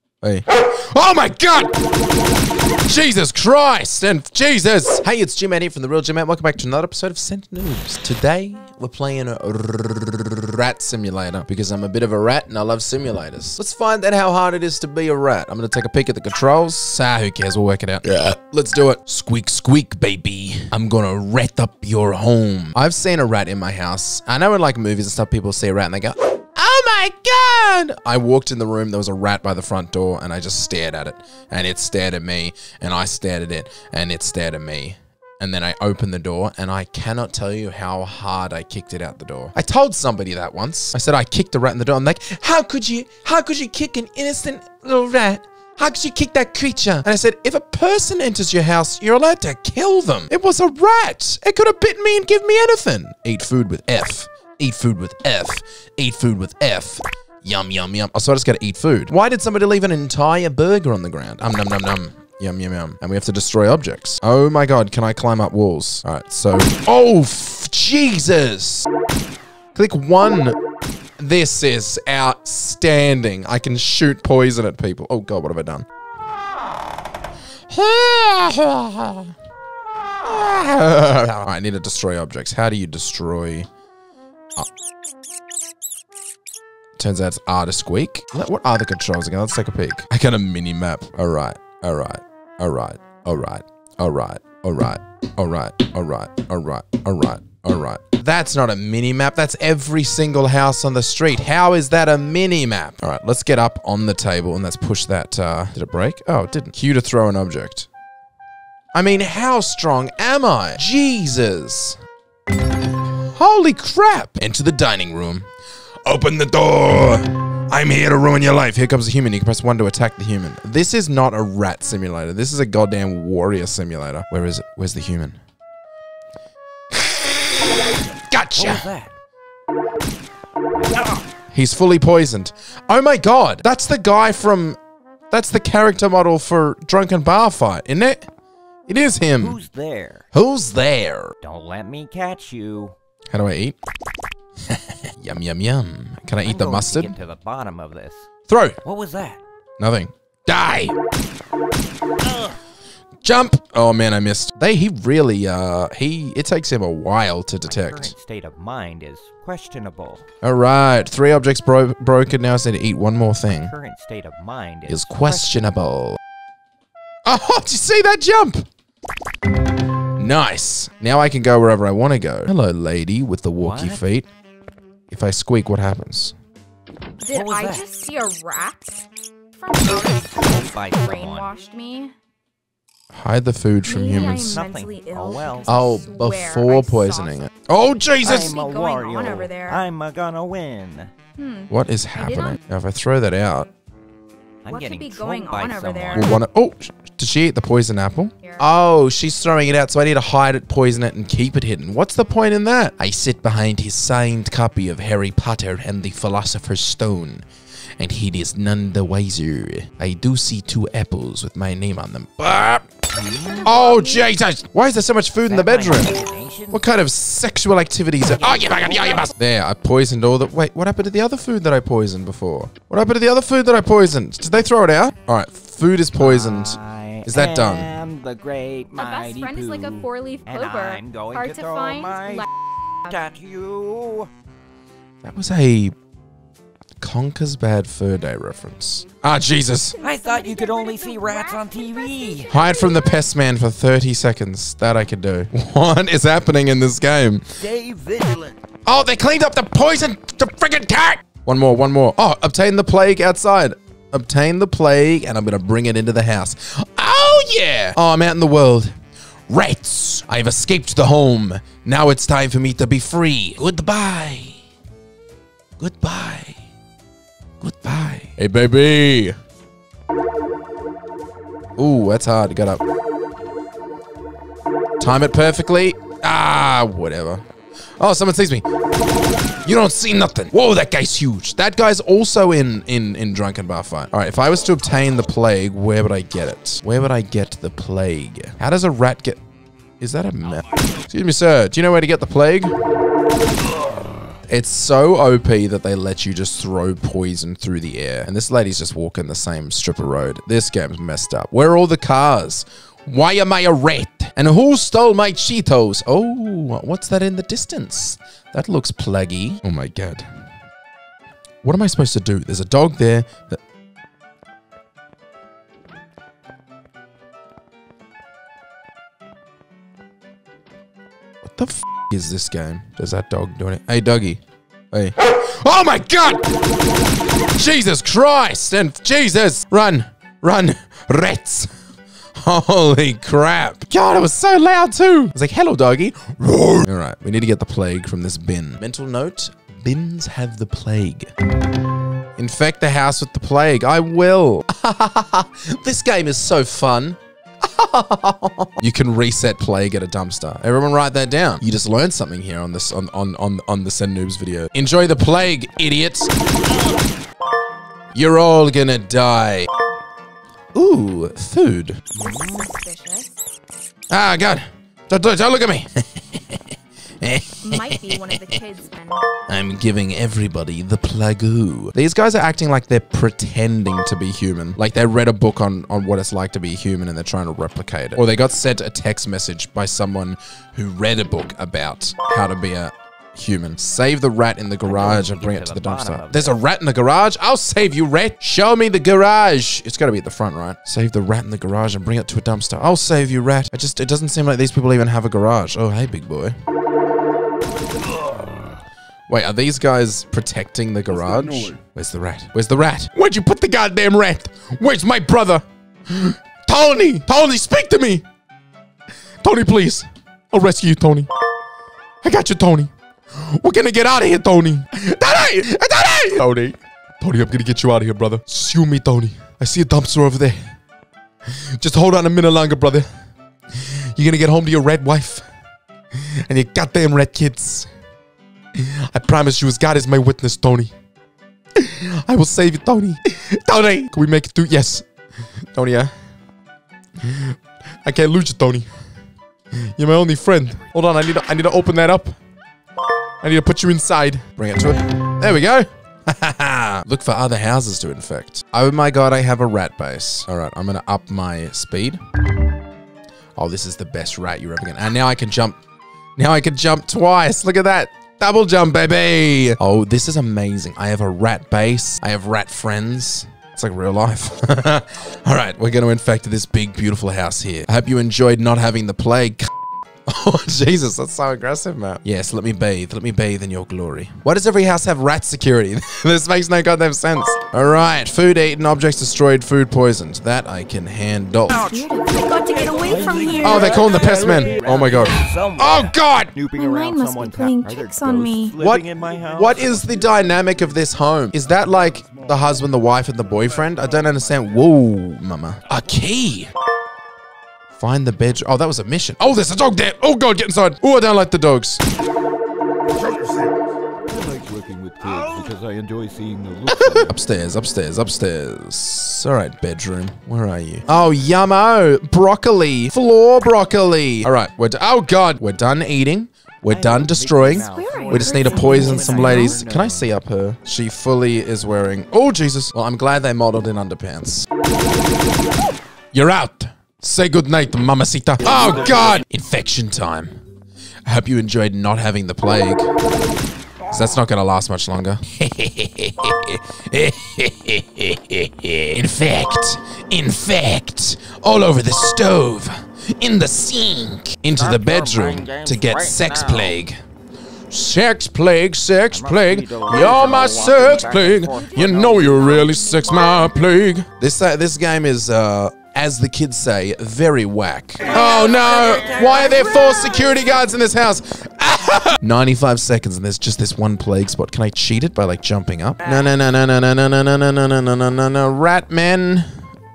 Hey. Oh my God! Jesus Christ and Jesus! Hey, it's Jim Eddie from The Real GMAT. Welcome back to another episode of Send Noobs. Today, we're playing a rat simulator because I'm a bit of a rat and I love simulators. Let's find out how hard it is to be a rat. I'm going to take a peek at the controls. Ah, who cares? We'll work it out. Yeah. Let's do it. Squeak, squeak, baby. I'm going to rat up your home. I've seen a rat in my house. I know in like movies and stuff, people see a rat and they go, Oh my god! I walked in the room, there was a rat by the front door, and I just stared at it. And it stared at me, and I stared at it, and it stared at me. And then I opened the door, and I cannot tell you how hard I kicked it out the door. I told somebody that once. I said I kicked a rat in the door. I'm like, how could you, how could you kick an innocent little rat? How could you kick that creature? And I said, if a person enters your house, you're allowed to kill them. It was a rat. It could have bitten me and give me anything. Eat food with F. Eat food with F. Eat food with F. Yum, yum, yum. Oh, so I just gotta eat food. Why did somebody leave an entire burger on the ground? Um, num, num, num. Yum, yum, yum. And we have to destroy objects. Oh my god, can I climb up walls? All right, so... Oh, Jesus! Click one. This is outstanding. I can shoot poison at people. Oh god, what have I done? I need to destroy objects. How do you destroy... Oh. Turns out it's R to squeak. What are the controls again? Let's take a peek. I got a mini map. All right. All right. All right. All right. All right. All right. All right. All right. All right. All right. All right. That's not a mini map. That's every single house on the street. How is that a mini map? All right. Let's get up on the table and let's push that. Uh, did it break? Oh, it didn't. Q to throw an object. I mean, how strong am I? Jesus. Holy crap! Into the dining room. Open the door! I'm here to ruin your life. Here comes a human. You can press 1 to attack the human. This is not a rat simulator. This is a goddamn warrior simulator. Where is it? Where's the human? Gotcha! He's fully poisoned. Oh my god! That's the guy from... That's the character model for Drunken Bar Fight, isn't it? It is him. Who's there? Who's there? Don't let me catch you. How do I eat? yum, yum, yum. Can I I'm eat the mustard? To get to the bottom of this. Throw. What was that? Nothing. Die. Jump. Oh man, I missed. They, he really, uh, he, it takes him a while to My detect. current state of mind is questionable. All right. Three objects bro broken. Now I need to eat one more thing. Current state of mind is Is questionable. Oh, did you see that jump? Nice. Now I can go wherever I want to go. Hello, lady with the walkie What? feet. If I squeak, what happens? Did What I that? just see a rat? From outer by someone. brainwashed me. Hide the food from Maybe humans. Nothing. Oh, well. Oh, before poisoning it. Oh, Jesus! I'm a What's going on warrior. over there? I'm gonna win. Hmm. What is happening? Now, if I throw that out, I'm What could be going on over someone. there? we'll want to. Oh, sh- did she eat the poison apple? Here. Oh, she's throwing it out, so I need to hide it, poison it, and keep it hidden. What's the point in that? I sit behind his signed copy of Harry Potter and the Philosopher's Stone, and he is none the wiser. I do see two apples with my name on them. Oh, Jesus! Why is there so much food in the That my bedroom? Imagination? What kind of sexual activities are- Oh, you fucking- yeah, you must- There, I poisoned all the- Wait, what happened to the other food that I poisoned before? What happened to the other food that I poisoned? Did they throw it out? Alright, food is poisoned. Is that done? am the great A best mighty friend is like a Pooh, four-leaf and clover. I'm going Hard to to throw find. my la- at you. That was a Conker's Bad Fur Day reference. Ah, Jesus. I thought you could only see rats on TV. Hide from the pest man for 30 seconds. That I could do. What is happening in this game? Stay vigilant. Oh, they cleaned up the poison, the friggin' cat! One more, one more. Oh, obtain the plague outside. Obtain the plague, and I'm gonna bring it into the house. Oh, yeah! Oh, I'm out in the world. Rats! I've escaped the home. Now it's time for me to be free. Goodbye. Goodbye. Goodbye. Hey, baby. Ooh, that's hard. to get up. Time it perfectly. Ah, whatever. Oh, someone sees me. You don't see nothing. Whoa, that guy's huge. That guy's also in in in drunken bar fight. All right, if I was to obtain the plague, where would I get it? Where would I get the plague? How does a rat get? Is that a map? Excuse me, sir. Do you know where to get the plague? It's so OP that they let you just throw poison through the air. And this lady's just walking the same strip of road. This game's messed up. Where are all the cars? Why am I a rat? And who stole my Cheetos? Oh, what's that in the distance? That looks plaggy. Oh my god. What am I supposed to do? There's a dog there that. What the f is this game? Does that dog doing it? Hey, doggy. Hey. Oh my god! Jesus Christ! And Jesus! Run! Run! Rats! Holy crap. God, it was so loud too. I was like, hello, doggy. All right, we need to get the plague from this bin. Mental note, bins have the plague. Infect the house with the plague. I will. this game is so fun. you can reset plague at a dumpster. Everyone write that down. You just learned something here on this on on on, on the Send Noobs video. Enjoy the plague, idiots. You're all gonna die. Ooh, food. Ah, God. Don't, don't, don't look at me. Might be one of the kids then. I'm giving everybody the plagoo. These guys are acting like they're pretending to be human. Like they read a book on, on what it's like to be human and they're trying to replicate it. Or they got sent a text message by someone who read a book about how to be a human. Save the rat in the garage and bring it to the dumpster. There's a rat in the garage? I'll save you, rat. Show me the garage. It's got to be at the front, right? Save the rat in the garage and bring it to a dumpster. I'll save you, rat. It just, it doesn't seem like these people even have a garage. Oh, hey, big boy. Wait, are these guys protecting the garage? Where's the rat? Where's the rat? Where'd you put the goddamn rat? Where's my brother? Tony! Tony, speak to me! Tony, please. I'll rescue you, Tony. I got you, Tony. We're gonna get out of here, Tony. Tony! Tony! Tony. Tony, I'm gonna get you out of here, brother. Sue me, Tony. I see a dumpster over there. Just hold on a minute longer, brother. You're gonna get home to your red wife and your goddamn red kids. I promise you, as God is my witness, Tony. I will save you, Tony. Tony! Can we make it through? Yes. Tony, yeah? I can't lose you, Tony. You're my only friend. Hold on, I need to, I need to open that up. I need to put you inside. Bring it to it. There we go. Look for other houses to infect. Oh my god, I have a rat base. All right, I'm gonna up my speed. Oh, this is the best rat you're ever gonna. And now I can jump. Now I can jump twice. Look at that. Double jump, baby. Oh, this is amazing. I have a rat base. I have rat friends. It's like real life. All right, we're going to infect this big, beautiful house here. I hope you enjoyed not having the plague. Oh, Jesus, that's so aggressive, man. Yes, let me bathe. Let me bathe in your glory. Why does every house have rat security? this makes no goddamn sense. All right, food eaten, objects destroyed, food poisoned. That I can handle. Ouch. I got to get away from here. Oh, they're calling the pest man. Oh, my God. Oh, God. My mind must be playing house. Are there tricks on me. What, in my house? what is the dynamic of this home? Is that like the husband, the wife, and the boyfriend? I don't understand. Whoa, mama. A key. Find the bedroom. Oh, that was a mission. Oh, there's a dog there. Oh, God, get inside. Oh, I don't like the dogs. I like working with kids because I enjoy seeing the looks on them. Upstairs, upstairs, upstairs. All right, bedroom. Where are you? Oh, yummo. Broccoli. Floor broccoli. All right, we're Oh, God. We're done eating. We're done destroying. We just need to poison some ladies. Can I see up her? She fully is wearing. Oh, Jesus. Well, I'm glad they modeled in underpants. You're out. Say goodnight, mamacita. Oh, God. Infection time. I hope you enjoyed not having the plague. 'Cause that's not going to last much longer. Infect. Infect. All over the stove. In the sink. Into the bedroom to get sex plague. Sex plague, sex plague. You're my sex plague. You know you're really sex my plague. This uh, this game is uh as the kids say, very whack. Oh no! Why are there four security guards in this house? 95 seconds and there's just this one plague spot. Can I cheat it by like jumping up? No, no, no, no, no, no, no, no, no, no, no, no, no, no, no, no. Rat men.